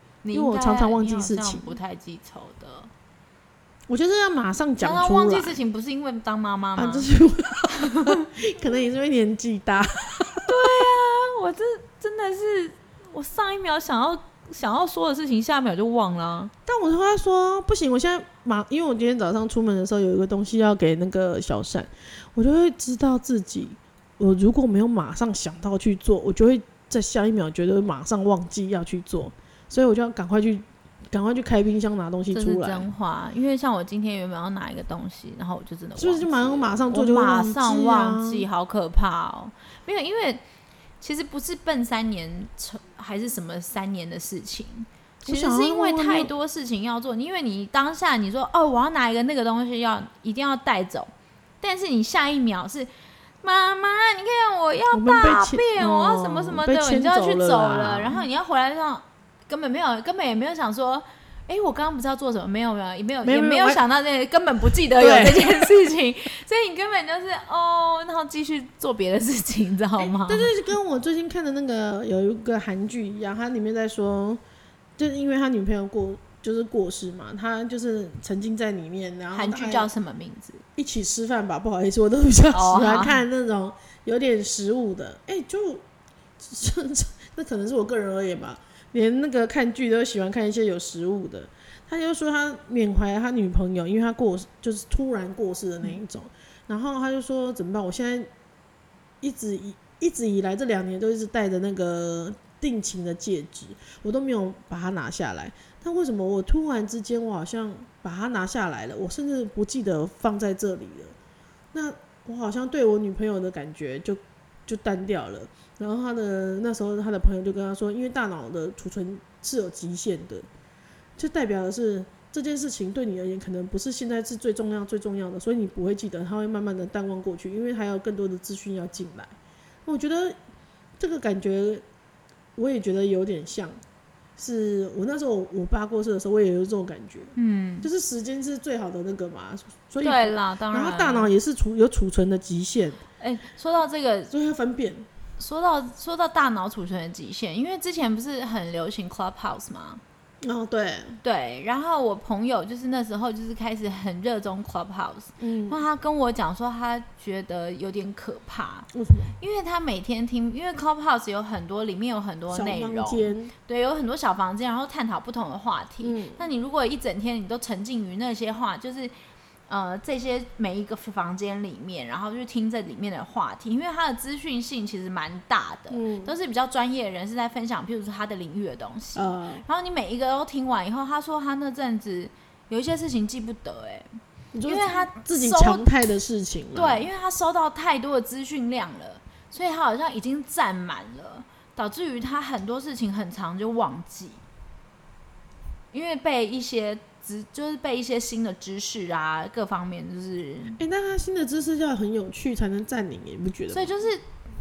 你因为我应该常常忘记你好事像情不太记仇的。我觉得要马上讲常出常来。哦忘记事情不是因为当妈妈吗？啊，就是 可能也是因为年纪大，啊我这真的是，我上一秒想要想要说的事情，下一秒就忘了啊。但我就跟他说不行，我现在马，因为我今天早上出门的时候有一个东西要给那个小善，我就会知道自己，我如果没有马上想到去做，我就会在下一秒觉得马上忘记要去做，所以我就要赶快去，赶快去开冰箱拿东西这是出来。真话，因为像我今天原本要拿一个东西，然后我就真的是不是就马上忘记了马上做我就会马忘记啊上忘记，好可怕哦！没有，因为其实不是笨三年成还是什么三年的事情，我其实想要是因为问问太你多事情要做，因为你当下你说哦，我要拿一个那个东西要一定要带走，但是你下一秒是妈妈，你看我要我们被大牵便，我要什么什么的，哦被你牵就要去走了走啦了，然后你要回来上，根本没有，根本也没有想说。哎，我刚刚不知道做什么，没有没有，也没有没有也没有没有我想到这，根本不记得有对这件事情， 所以你根本就是哦，然后继续做别的事情，你知道吗？但是跟我最近看的那个有一个韩剧一样，它里面在说，就是因为他女朋友过就是过世嘛，他就是沉浸在里面，然后韩剧他叫什么名字？一起吃饭吧，不好意思，我都比较喜哦欢好看那种有点食物的。哎、就 那可能是我个人而言吧，连那个看剧都喜欢看一些有食物的。他就说他缅怀他女朋友，因为他过就是突然过世的那一种，然后他就说怎么办？我现在一直以一直以来这两年都一直戴着那个定情的戒指，我都没有把它拿下来。但为什么我突然之间我好像把它拿下来了？我甚至不记得放在这里了。那我好像对我女朋友的感觉就就淡掉了。然后他的那时候他的朋友就跟他说，因为大脑的储存是有极限的，就代表的是这件事情对你而言可能不是现在是最重要最重要的，所以你不会记得，它会慢慢的淡忘过去，因为还有更多的资讯要进来。我觉得这个感觉，我也觉得有点像，是我那时候我我爸过世的时候，我也有这种感觉，嗯，就是时间是最好的那个嘛，所以对啦，当然然。后大脑也是储有储存的极限，哎，说到这个，所以要分辨。说到说到大脑储存的极限，因为之前不是很流行 Clubhouse 吗？哦，对，对，然后我朋友就是那时候就是开始很热衷 Clubhouse，嗯，那他跟我讲说他觉得有点可怕，为什么？因为他每天听，因为 Clubhouse 有很多里面有很多小内房容，间，对，有很多小房间，然后探讨不同的话题。嗯那你如果一整天你都沉浸于那些话，就是呃这些每一个房间里面，然后就听这里面的话题，因为它的资讯性其实蛮大的，嗯，都是比较专业的人士在分享，譬如说他的领域的东西。呃，然后你每一个都听完以后，他说他那阵子有一些事情记不得、欸，你因就为他自己收常态的事情了，对，因为他收到太多的资讯量了，所以他好像已经占满了，导致于他很多事情很长就忘记，因为被一些知就是被一些新的知识啊各方面就是，哎，那他新的知识要很有趣才能占领，你不觉得吗？所以就是。